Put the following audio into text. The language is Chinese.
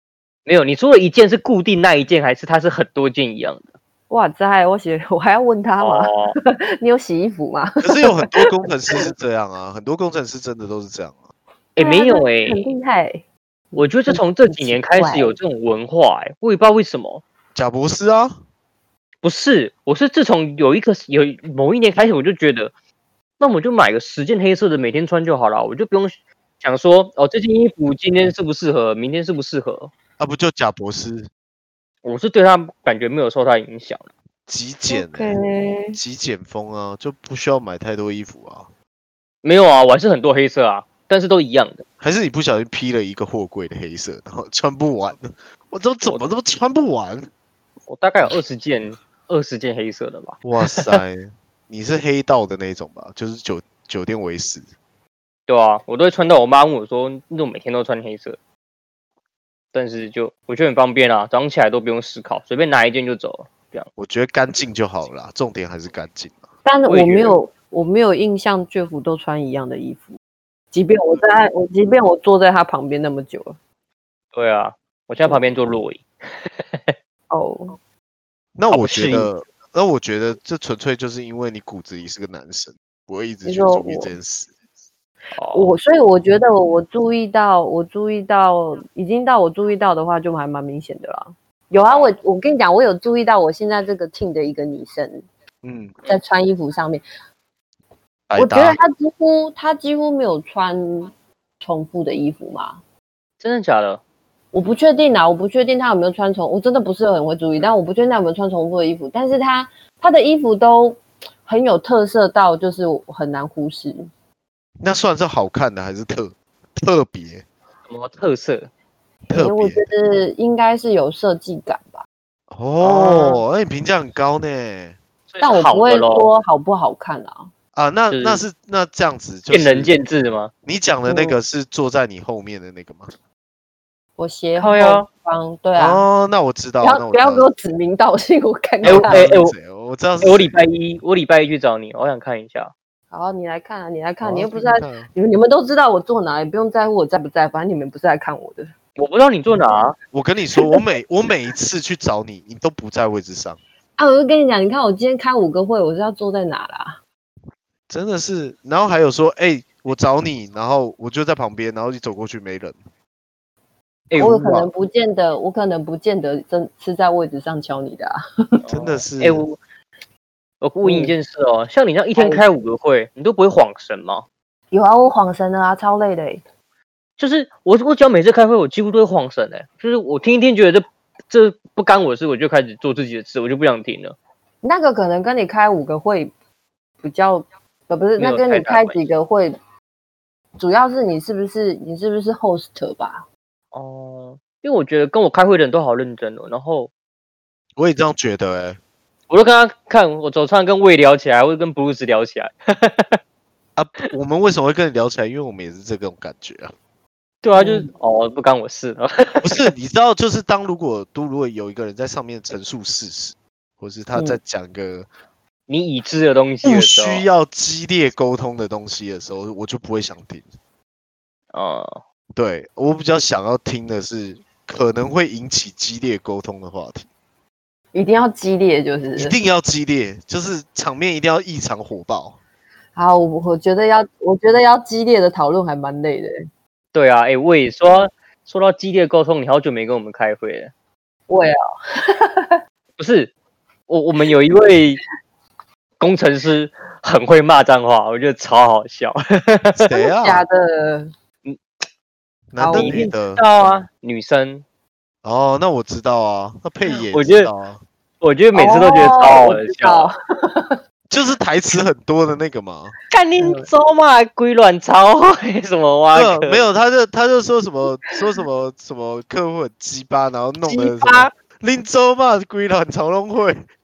没有，你说的一件是固定那一件，还是它是很多件一样的？哇塞，我写我还要问他吗？哦， 你有洗衣服吗？可是有很多工程师是这样啊， 很多工程师真的都是这样啊。哎、对啊没 有这 哎、很厉害。我觉得是从这几年开很奇始有这种文化哎、我也不知道为什么。贾博士啊，不是，我是自从有一个有某一年开始，我就觉得，那我就买个十件黑色的，每天穿就好了，我就不用想说哦，这件衣服今天适不适合，明天适不适合。啊不就贾博士我是对他感觉没有受他影响，极简、欸， OK，极简风啊，就不需要买太多衣服啊。没有啊，我还是很多黑色啊，但是都一样的。还是你不小心披了一个货柜的黑色，然后穿不完，我怎么怎么都穿不完？我大概有二十件，二十件黑色的吧。哇塞，你是黑道的那种吧？就是酒酒店为师。对啊，我都会穿到我妈问我说，那种每天都穿黑色，但是就我觉得很方便啊，早上起来都不用思考，随便拿一件就走了。我觉得干净就好了啦，重点还是干净啊。但是我我也觉得没有，我没有印象卷福都穿一样的衣服，即便我在嗯我即便我坐在他旁边那么久了。对啊，我现在旁边做落椅。哦，那好不我觉适应得，那我觉得这纯粹就是因为你骨子里是个男生，不会一直你去说注意我这件事。哦我所以我觉得我注意到，我注意到已经到我注意到的话，就还蛮明显的啦。有啊，我我跟你讲，我有注意到我现在这个 team 的一个女生嗯，在穿衣服上面，百我觉得搭。她几乎她几乎没有穿重复的衣服嘛。真的假的？我不确定啊，我不确定他有没有穿重，我真的不是很会嗯注意，但我不确定他有没有穿重复的衣服，但是他他的衣服都很有特色到，就是我很难忽视。那算是好看的还是特特别什么特色？特我别觉得应该是有设计感吧，哦？哎、你评价很高呢所以但我好不会的咯，说好不好看啊。啊！那就是那是那这样子，就见仁是见智嘛。你讲的那个是坐在你后面的那个吗？我斜后靠腰方，对啊，哦，那我知道，不那要我不要知给道我指名道姓，我尴哎我尬。哎哎我是谁我知道是哎我礼谁，拜一，我礼拜一去找你，我想看一下。好，你来看啊，你来看，哦你又不是给在你，看啊你们你们都知道我坐哪，也不用在乎我在不在，反正你们不是来看我的。我不知道你坐哪啊，我跟你说，我每我每一次去找你，你都不在位置上，啊，我就跟你讲，你看我今天开五个会，我是要坐在哪啦？真的是。然后还有说，哎、我找你，然后我就在旁边，然后你走过去没人。哎、我我可能不见得，我可能不见得真是在位置上敲你的啊。 真的是哎、我我问一件事哦，像你这样一天开五个会，你都不会晃神吗？有啊，我晃神了啊，超累的、欸。就是我我只要每次开会，我几乎都会晃神哎、就是我听一听觉得这这不干我的事，我就开始做自己的事，我就不想听了。那个可能跟你开五个会比较，呃，不是，没那有跟太你大开关几个会，主要是你是不是你是不是 host 吧？哦、因为我觉得跟我开会的人都好认真哦，然后我也这样觉得、哎，我就跟他看我早上跟魏聊起来，或者跟 Bruce 聊起来，啊，我们为什么会跟你聊起来？因为我们也是这种感觉啊。对啊，就是、嗯哦 不干我事了。不是，你知道，就是当如果都如果有一个人在上面陈述事实，或是他在讲个你已知的东西不的时候，需要激烈沟通的东西的时候，我就不会想听。哦、对我比较想要听的是可能会引起激烈沟通的话题，一定要激烈，就一是。定要激烈，就是场面一定要异常火爆。好，我我觉得要，我觉得要激烈的讨论还蛮累的欸。对啊，哎、魏说说到激烈沟通，你好久没跟我们开会了，我啊，不是？我我们有一位工程师很会骂脏话，我觉得超好笑。谁假啊？的，男的好女的？到啊，女生，哦，那我知道啊，那配演、我觉得啊、我觉得每次都觉得超好哦我知笑。啊道就是台词很多的那个嘛。干你走嘛，鬼卵超会什么哇？没有没有，他就他就说什么 说什么什么客户很鸡巴，然后弄鸡的什么巴，林州嘛，鬼卵长龙会，